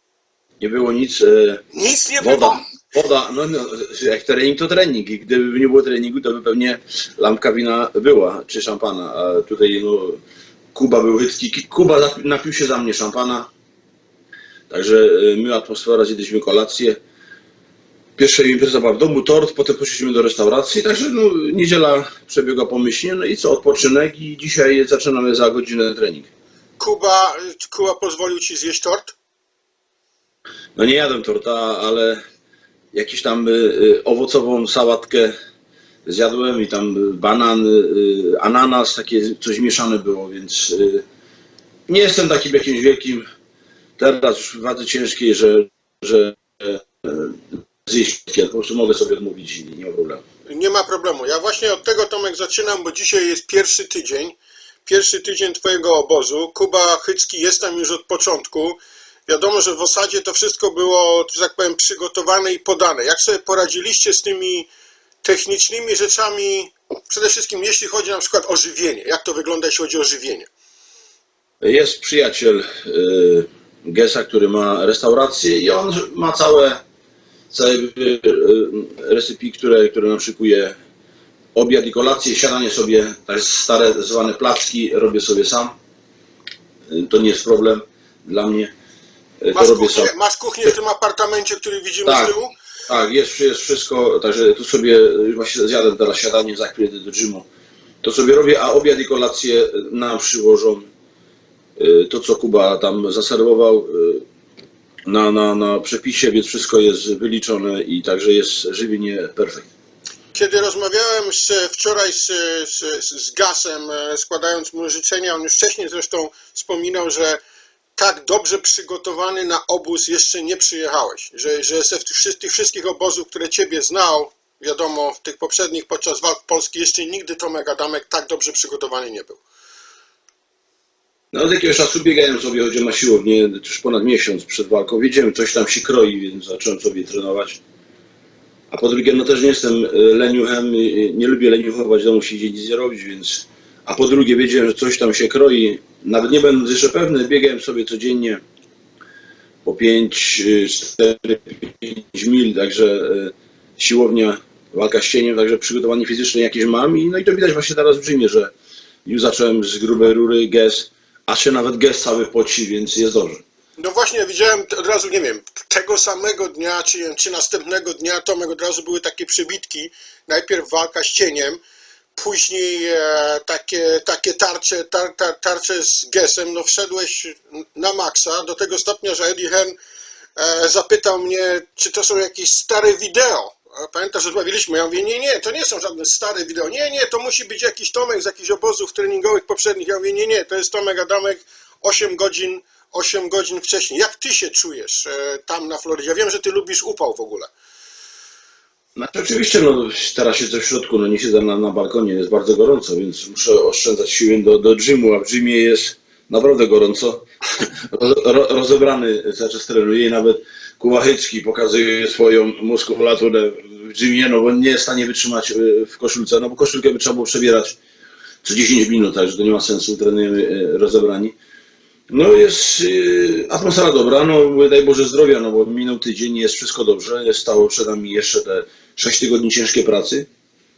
Nie było nic. E, Nic nie było. woda. Woda, no, no jak trening to trening i gdyby nie było treningu, to by pewnie lampka wina była, czy szampana, a tutaj no Kuba był chytki, Kuba napił się za mnie szampana, także e, miła atmosfera, zjedliśmy kolację. Pierwsza impreza była w domu, tort, potem poszliśmy do restauracji, także no, niedziela przebiegła pomyślnie, no i co, odpoczynek i dzisiaj zaczynamy za godzinę trening. Kuba, Kuba pozwolił ci zjeść tort? No nie jadłem torta, ale jakiś tam y, y, owocową sałatkę zjadłem i tam banan, y, ananas, takie coś mieszane było, więc nie jestem takim jakimś wielkim teraz już w wadze ciężkiej, że, że zjeść po prostu mogę sobie odmówić i nie ma problemu. Nie ma problemu. Ja właśnie od tego Tomek zaczynam, bo dzisiaj jest pierwszy tydzień. Pierwszy tydzień twojego obozu. Kuba Chycki jest tam już od początku. Wiadomo, że w osadzie to wszystko było, że tak powiem, przygotowane i podane. Jak sobie poradziliście z tymi technicznymi rzeczami, przede wszystkim jeśli chodzi na przykład o żywienie? Jak to wygląda, jeśli chodzi o żywienie? Jest przyjaciel y, Gesa, który ma restaurację i on ma całe, całe y, y, recypi, które, które nam szykuje obiad i kolację, siadanie sobie, tak stare zwane placki robię sobie sam. Y, To nie jest problem dla mnie. To Masz robię sam. kuchnię, masz kuchnię w tym apartamencie, który widzimy Tak. z tyłu? Tak, jest, jest wszystko, także tu sobie właśnie zjadę teraz siadanie, za chwilę do gymu. To sobie robię, a obiad i kolację nam przywożą y, to, co Kuba tam zaserwował na, na, na przepisie, więc wszystko jest wyliczone i także jest żywienie perfekt. Kiedy rozmawiałem z, wczoraj z, z, z Gasem, e, składając mu życzenia, on już wcześniej zresztą wspominał, że tak dobrze przygotowany na obóz jeszcze nie przyjechałeś. Że, że ze tych, wszystkich obozów, które ciebie znał, wiadomo, w tych poprzednich podczas walk Polski, jeszcze nigdy Tomek Adamek tak dobrze przygotowany nie był. No od jakiegoś czasu biegałem sobie, chodziłem na siłownię już ponad miesiąc przed walką. Wiedziałem, coś tam się kroi, więc zacząłem sobie trenować. A po drugie, no też nie jestem y, leniuchem, nie lubię leniuchować, domu siedzieć nic nie robić, więc... A po drugie, wiedziałem, że coś tam się kroi. Nawet nie będąc jeszcze pewny, biegałem sobie codziennie po 5, 4, 5 mil, także y, siłownia, walka z cieniem, także przygotowanie fizyczne jakieś mam i no i to widać właśnie teraz w że już zacząłem z grubej rury, gest, a się nawet gest cały poci, więc jest dobrze. No właśnie, widziałem od razu, nie wiem, tego samego dnia, czy, czy następnego dnia, Tomek, od razu były takie przebitki. Najpierw walka z cieniem, później e, takie, takie tarcze, tar, tar, tarcze z gesem. No wszedłeś na maksa, do tego stopnia, że Eddie Hearn e, zapytał mnie, czy to są jakieś stare wideo. A Pamiętasz, rozmawialiśmy? Ja mówię, nie, nie, to nie są żadne stare wideo. Nie, nie, to musi być jakiś Tomek z jakichś obozów treningowych poprzednich. Ja mówię, nie, nie, to jest Tomek Adamek 8 godzin 8 godzin wcześniej. Jak ty się czujesz e, tam na Florydzie? Ja wiem, że ty lubisz upał w ogóle. Znaczy oczywiście, no teraz siedzę w środku, no nie siedzę na, na balkonie, jest bardzo gorąco, więc muszę oszczędzać siły do, do gymu, a w gymie jest naprawdę gorąco. Ro, ro, rozebrany cały czas trenuje i nawet Kuwachycki pokazuje swoją muskulaturę w gymie, no bo nie jest w stanie wytrzymać y, w koszulce, no bo koszulkę by trzeba było przebierać co 10 minut, także to nie ma sensu, trenujemy y, rozebrani. No jest y, atmosfera dobra, no daj Boże zdrowia, no bo minął tydzień, jest wszystko dobrze, stało przed nami jeszcze te 6 tygodni ciężkiej pracy.